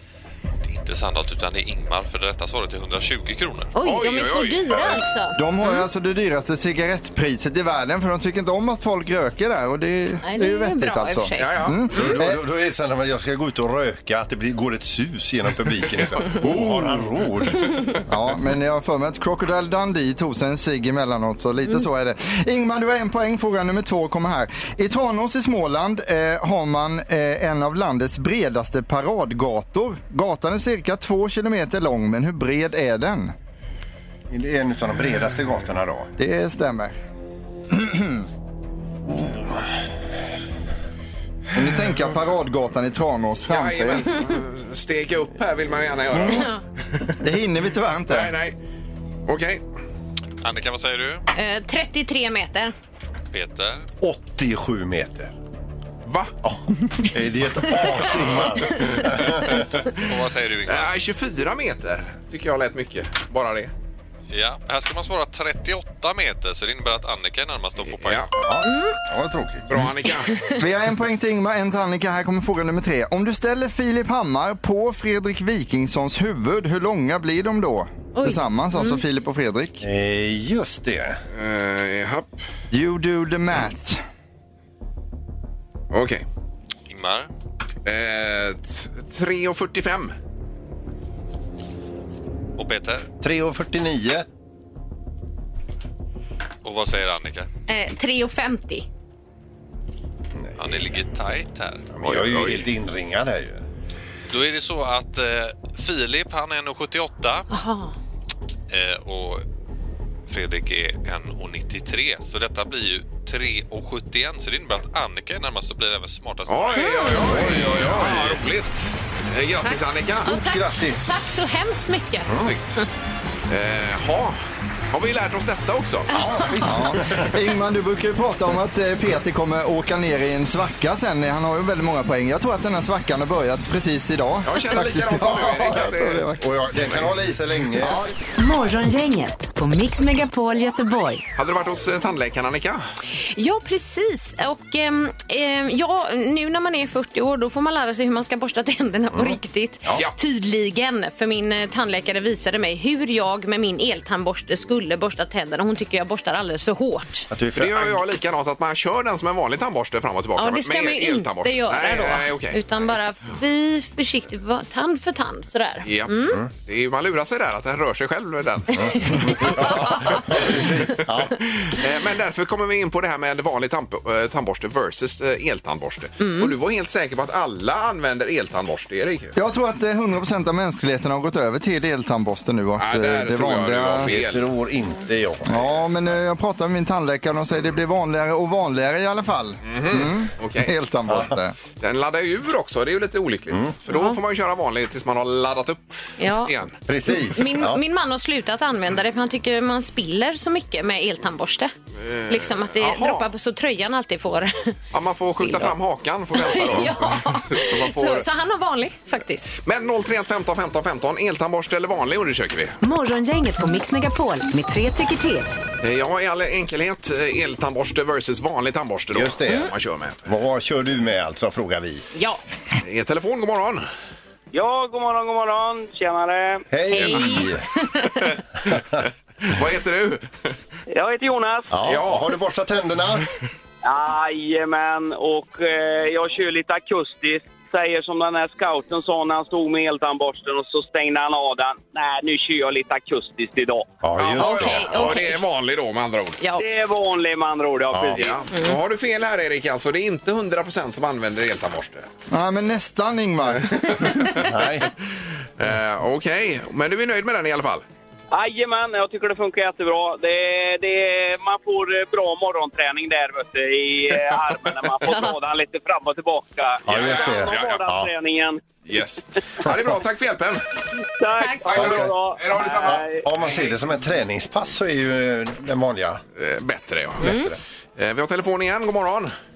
Det är inte Sandholt utan det är Ingmar för det rätta svaret är 120 kronor. Oj, Oj, de är oj, så oj. dyra alltså. De Mm. har ju alltså det dyraste cigarettpriset i världen för de tycker inte om att folk röker där och det, Nej, det är ju bra vettigt i och alltså. Eh, för sig. Ja, Mm. ja. Då, då, då är det så att jag ska gå ut och röka, att det blir, går ett sus genom publiken. Så, oh, har han råd? Ja, men jag har för mig att Crocodile Dundee tog sig en cigg emellanåt, så lite så är det. Ingmar, du har en poäng. Fråga nummer två kommer här. I Tranås i Småland eh, har man eh, en av landets bredaste paradgator. Gatan är cirka två kilometer lång, men hur bred är den? Det är en av de bredaste gatorna då. Det stämmer. Om ni tänker paradgatan i Tranås framför er. Mm. Jajamän. Stega upp här vill man gärna göra. Det hinner vi tyvärr inte. Nej, nej. Okej. Annika, vad säger du? Eh, 33 meter. Peter? 87 meter. Va? Eh, Det är ett as, Ingmar. Och vad säger du Ingmar? Nej, 24 Eh, meter tycker jag lät mycket. Bara det. Ja, här ska man svara 38 meter så det innebär att Annika är närmast och får poäng. Ja. Ja, vad tråkigt. Bra Annika. Vi har en poäng till Ingmar, en till Annika. Här kommer fråga nummer tre. Om du ställer Filip Hammar på Fredrik Wikingssons huvud, hur långa blir de då? Tillsammans, alltså Filip och Fredrik. Eh, just det. Eh, japp. You do the math. Okej. Ingmar? Eh, t- 3,45. Och Peter? 3,49. Och vad säger Annika? Eh, 3,50. Ja, ni ligger tight här. Jag är ju Oj, oj. helt inringad här ju. Då är det så att eh, Filip, han är 1,78 Jaha. eh, och Fredrik är 1,93. Så detta blir ju 3,71. Så det innebär att Annika är närmast och blir även smartast. Mm. Oj, oj, oj, oj, oj, oj. roligt. Eh, Grattis Annika! Ja, tack. grattis. Tack så hemskt mycket. Snyggt. Eh, ha. Har vi lärt oss detta också? Ingman, du brukar ju prata om att eh, Peter kommer åka ner i en svacka sen. Han har ju väldigt många poäng. Jag tror att den här svackan har börjat precis idag. Jag känner likadant som du Erik. att det- Och jag, den kan hålla i sig länge. Morgongänget på Mix Megapol Göteborg. Hade du varit hos eh, tandläkaren Annika? Ja, precis. Och ehm, ehm, ja, nu när man är 40 år då får man lära sig hur man ska borsta tänderna på riktigt. Mm. Ja. Tydligen, för min eh, tandläkare visade mig hur jag med min eltandborste skulle borsta tänderna. Hon tycker jag borstar alldeles för hårt. Att du är För det gör för jag likadant, att man kör den som en vanlig tandborste fram och tillbaka. Ja, det men ska man ju el- inte eltandborste. göra nej, då. Nej, okej. Utan bara fy försiktigt, va- tand för tand. Sådär. Ja. Mm. Det är, ju- man lurar sig där att den rör sig själv. Den. Eh, Men därför kommer vi in på det här med vanlig tamp- eh, tandborste versus eh, eltandborste. Mm. Och du var helt säker på att alla använder eltandborste, Erik? Jag tror att eh, 100% av mänskligheten har gått över till eltandborsten nu och att Ja, eh, där det tror jag du har vanliga... fel. jag tror inte jag. Ja, men eh, jag pratade med min tandläkare och de säger det blir vanligare och vanligare i alla fall. Mm. Okej. Eltandborste. Den laddar ju ur också, det är ju lite olyckligt. För då får man ju köra vanlig tills man har laddat upp Ja. igen. Precis. Min, ja. min man har slutat använda det för han tycker man spiller så mycket med eltandborste. liksom att det Eh, jaha. droppar på så tröjan alltid får. Ja, man får skjuta fram hakan får vi hälsa då. ja. Så man får- så, så han har vanlig faktiskt. Men 031 15 15 15, eltandborste eller vanlig undersöker vi. Morgongänget på Mix Megapol med tre tycker till. Eh, Ja, i all enkelhet, eh, eltandborste versus vanlig tandborste då. Just det. Mm. Man kör med. Vad kör du med alltså, frågar vi. Ja. I telefon, god morgon. Ja, god morgon, god morgon. Tjenare. Hej! Hej. Vad heter du? Jag heter Jonas. Ja, Ja. Har du borstat tänderna? Jajamän, och eh, jag kör lite akustiskt. Säger som den här scouten sa när han stod med eltandborsten och så stängde han av den. Nej, nu kör jag lite akustiskt idag. Ja, just det. okej, ja, okej. det är vanlig då med andra ord. Ja. Mm. Det är vanligt med andra ord, ja, precis. Ja. Då har du fel här Erik alltså. Det är inte 100% som använder eltandborste. Nej, men nästan Ingmar. Nej. Eh, Okej, men du är nöjd med den i alla fall? Jajamän, jag tycker det funkar jättebra. Det, det, man får eh, bra morgonträning där vet du, i eh, armen när man får dra den lite fram och tillbaka. Ja, just det. Den och Ja, ja. vardagsträningen. Yes. Ja, det är bra. Tack för hjälpen. Tack! Tack. Ha en bra dag. Hej då, detsamma. Hej. Om man ser det som ett träningspass så är ju eh, den vanliga. Eh, bättre, ja. Mm. Bättre. Eh, vi har telefon igen. God morgon.